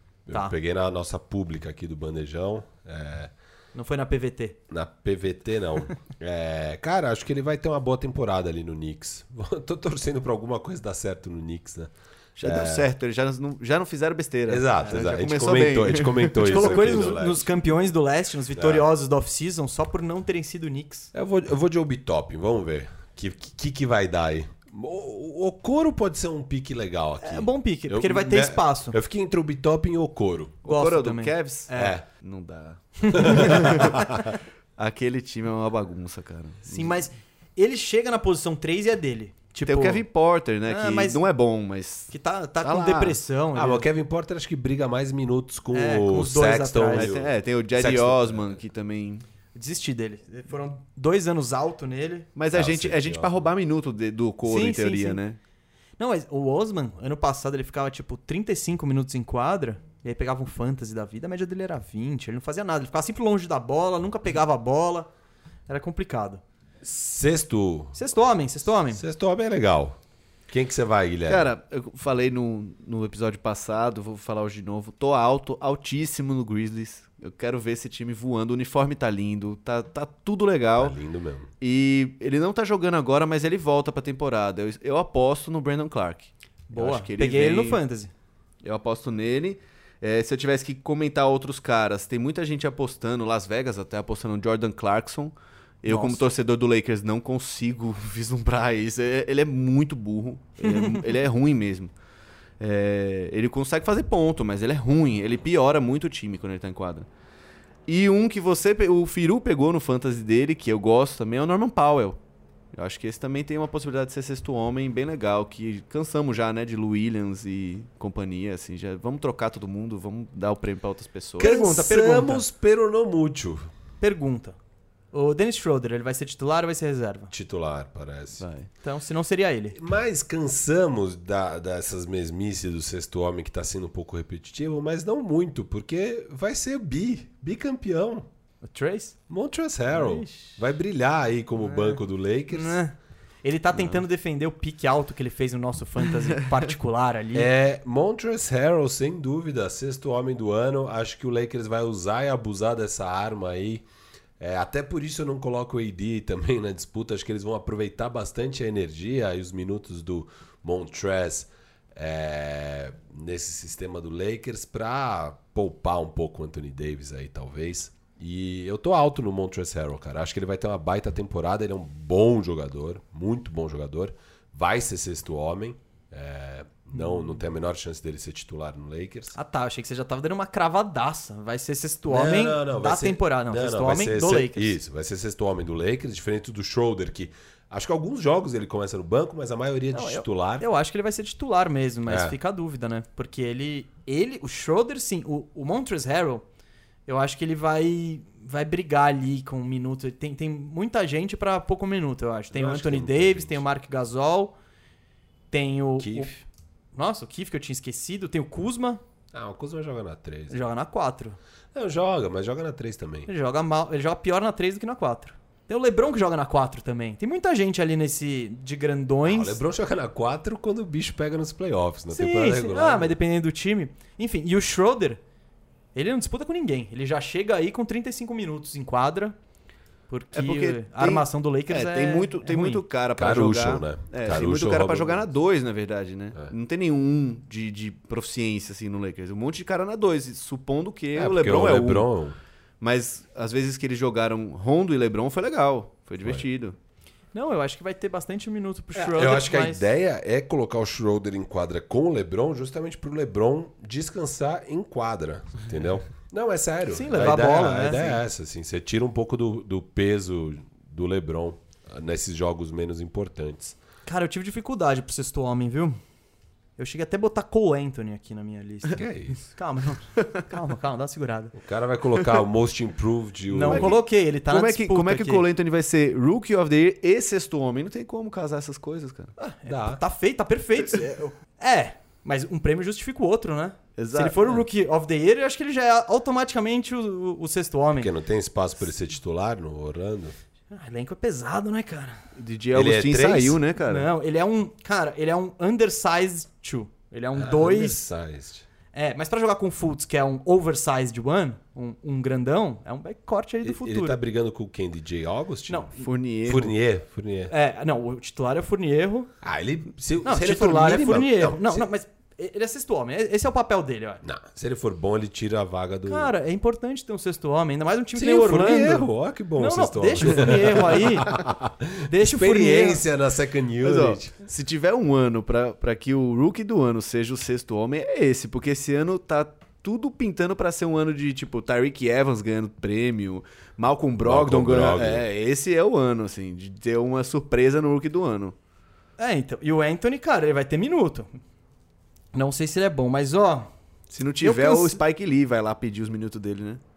Eu Tá. peguei na nossa pública aqui do Bandejão. É, Não foi na PVT. na PVT, não. É, cara, acho que ele vai ter uma boa temporada ali no Knicks. Tô torcendo pra alguma coisa dar certo no Knicks, né? Já deu certo, eles já não, já não fizeram É, besteira. Exato, Já exato. A gente começou comentou, a bem. gente comentou A gente isso. colocou aqui ele no nos, Leste. É. nos campeões do leste, nos vitoriosos da off-season, só por não terem sido Knicks. Eu vou, eu vou de Obitop, vamos ver. O que, que, que vai dar aí? O, o Okoro pode ser um pique legal aqui. É bom pique, Eu- porque ele vai ter né, espaço. Eu fiquei entre Obitop e Okoro. O Coro Gosto do também. Cavs? É. Não dá. Aquele time é uma bagunça, cara. Sim, mas ele chega na posição 3 e é dele. Tipo, Uhum. Tem o Kevin Porter, né? Ah, que mas- não é bom, mas. que tá, tá Tá com lá. depressão. Ah, ele- mas o Kevin Porter acho que briga mais minutos com É, com o os dois Sexton. atrás. e mas o- tem- é, tem o Jerry Sexton. É, Osman, que também. Desisti dele. Foram dois anos alto nele. Mas a Ah, gente, o a gente pra Osman. roubar minuto de- do Coro, Sim, em sim, teoria, sim. né? Não, mas o Osman, ano passado, ele ficava tipo 35 minutos em quadra. E aí pegava um fantasy da vida, a média dele era 20. Ele não fazia nada, ele ficava sempre longe da bola, nunca pegava a bola. Era complicado. Sexto. Sexto homem, sexto homem. Sexto homem é legal. Quem que você vai, Guilherme? Cara, eu falei no, no episódio passado, vou falar hoje de novo. Tô alto, altíssimo no Grizzlies. Eu quero ver esse time voando. O uniforme tá lindo, tá, tá tudo legal. tá lindo mesmo. E ele não tá jogando agora, mas ele volta pra temporada. Eu, eu aposto no Brandon Clark. Eu Boa. acho que Peguei ele vem- no fantasy. Eu aposto nele. É, se eu tivesse que comentar outros caras, tem muita gente apostando, Las Vegas até apostando no Jordan Clarkson. Eu, como Nossa. torcedor do Lakers, não consigo vislumbrar isso. É- Ele é muito burro. Ele é, ele é ruim mesmo. É, ele consegue fazer ponto, mas ele é ruim. Ele piora muito o time quando ele tá em quadra. E um que você, pe- o Firu pegou no fantasy dele, que eu gosto também, é o Norman Powell. Eu acho que esse também tem uma possibilidade de ser sexto homem bem legal, que cansamos já, né, de Lou Williams e companhia, assim, já vamos trocar todo mundo, vamos dar o prêmio pra outras pessoas. Pergunta, pergunta. Cansamos pero no mútil. Pergunta. O Dennis Schroeder, ele vai ser titular ou vai ser reserva? Titular, parece. Vai. Então, se não, seria ele. Mas cansamos da- dessas mesmices do sexto homem que tá sendo um pouco repetitivo, mas não muito, porque vai ser bi, bicampeão. O Trace? Montrezl Harrell Ixi. É. vai brilhar aí como banco do Lakers. Né? Ele tá tentando defender o pique alto que ele fez no nosso fantasy particular ali. É, Montrezl Harrell, sem dúvida, sexto homem do ano. Acho que o Lakers vai usar e abusar dessa arma aí. É, até por isso eu não coloco o AD também na disputa. Acho que eles vão aproveitar bastante a energia e os minutos do Montrez é, nesse sistema do Lakers pra poupar um pouco o Anthony Davis aí, talvez. E eu tô alto no Montrezl Harrell, cara. Acho que ele vai ter uma baita temporada. Ele é um bom jogador, muito bom jogador. Vai ser sexto homem. É, não, não tem a menor chance dele ser titular no Lakers. Ah tá, achei que você já tava dando uma cravadaça. Vai ser sexto homem vai da ser- temporada. Não, sexto vai homem ser do se- Lakers. Isso, vai ser sexto homem do Lakers, diferente do Schroeder, que acho que alguns jogos ele começa no banco, mas a maioria Não, de titular. Eu acho que ele vai ser titular mesmo, mas É. fica a dúvida, né? Porque ele, ele o Schroeder, sim, o, o Montrezl Harrell, eu acho que ele vai vai brigar ali com um minuto. Tem, tem muita gente pra pouco minuto, eu acho. Tem Eu o acho que Anthony tem muita Davis, gente. tem o Mark Gasol, tem o, Keith. o- Nossa, o Kiff que eu tinha esquecido. Tem o Kuzma, Ah, o Kuzma joga na 3. joga na 4. Não, joga, mas joga na 3 também. Ah, Ele joga mal, ele joga pior na 3 do que na 4. Tem o LeBron que joga na 4 também. Tem muita gente ali nesse de Ah, o grandões. LeBron joga na 4 quando o bicho pega nos playoffs, na Sim, temporada sim. regular. né? Ah, mas dependendo do time. Enfim, e o Schroeder, ele não disputa com ninguém. Ele já chega aí com 35 minutos em quadra. Porque, É porque tem- a armação do Lakers é. É, tem muito, é tem ruim. muito cara pra Caruso, jogar. né? É, Caruso tem muito cara pra rouba jogar na muito. 2, na verdade, né? É. Não tem nenhum um de, de proficiência assim no Lakers. Um monte de cara na 2, supondo que É, o porque LeBron é o um. LeBron, Mas as vezes que eles jogaram Rondo e LeBron foi legal, foi divertido. Não, eu acho que vai ter bastante minuto pro Schroeder. É, Eu acho que a mas- ideia é colocar o Schroeder em quadra com o LeBron, justamente pro LeBron descansar em quadra, entendeu? Não, é sério. Sim, levar a ideia, bola, né? A ideia é essa, assim. Você tira um pouco do, do peso do LeBron ah, nesses jogos menos importantes. Cara, eu tive dificuldade pro sexto homem, viu? Eu cheguei até a botar Cole Anthony aqui na minha lista. Que é isso? calma, não. calma, calma, dá uma segurada. O cara vai colocar o Most Improved e o... Não coloquei, ele tá como, na é que, disputa como é que o aqui. Cole Anthony vai ser Rookie of the Year e sexto homem? Não tem como casar essas coisas, cara. Dá. Tá feito, tá perfeito. É, mas um prêmio justifica o outro, né? Se Exato, ele for o é. Rookie of the Year, eu acho que ele já é automaticamente o, o- o sexto homem. Porque não tem espaço pra ele ser titular no Orlando. Ah, elenco é pesado, né, cara? DJ Ele é Augustin três? saiu, né, cara? Não, ele é um. Cara, ele é um undersized two. Ele é Ah, um dois. Undersized. É, mas pra jogar com o Fultz, que é um oversized one, um, um grandão, é um backcourt aí do Ele, futuro. ele tá brigando com quem? DJ August? Não. Fournier. Fournier. Fournier. É, não, o titular é o Furnierro. Ah, ele... Se, Não, se o ele for titular é mínimo- Furnierro. Não, se- não, mas ele é sexto homem. Esse é o papel dele, ó. Não, se ele for bom, ele tira a vaga do. Cara, é importante ter um sexto homem, ainda mais um time que Sim, nem o o Orlando. Fournier, ó, que bom não, vocês não, deixa o Furnier aí. deixa o Furnier. Experiência na second Mas, ó, unit. se tiver um ano pra pra que o rookie do ano seja o sexto homem, é esse, porque esse ano tá tudo pintando pra ser um ano de tipo Tyreek Evans ganhando prêmio, Malcolm Brogdon Malcolm ganhando. Brogdon. É, esse é o ano, assim, de ter uma surpresa no rookie do ano. É, então. E o Anthony, cara, ele vai ter minuto. Não sei se ele é bom, mas ó. Se não tiver, canse- o Spike Lee vai lá pedir os minutos dele, né?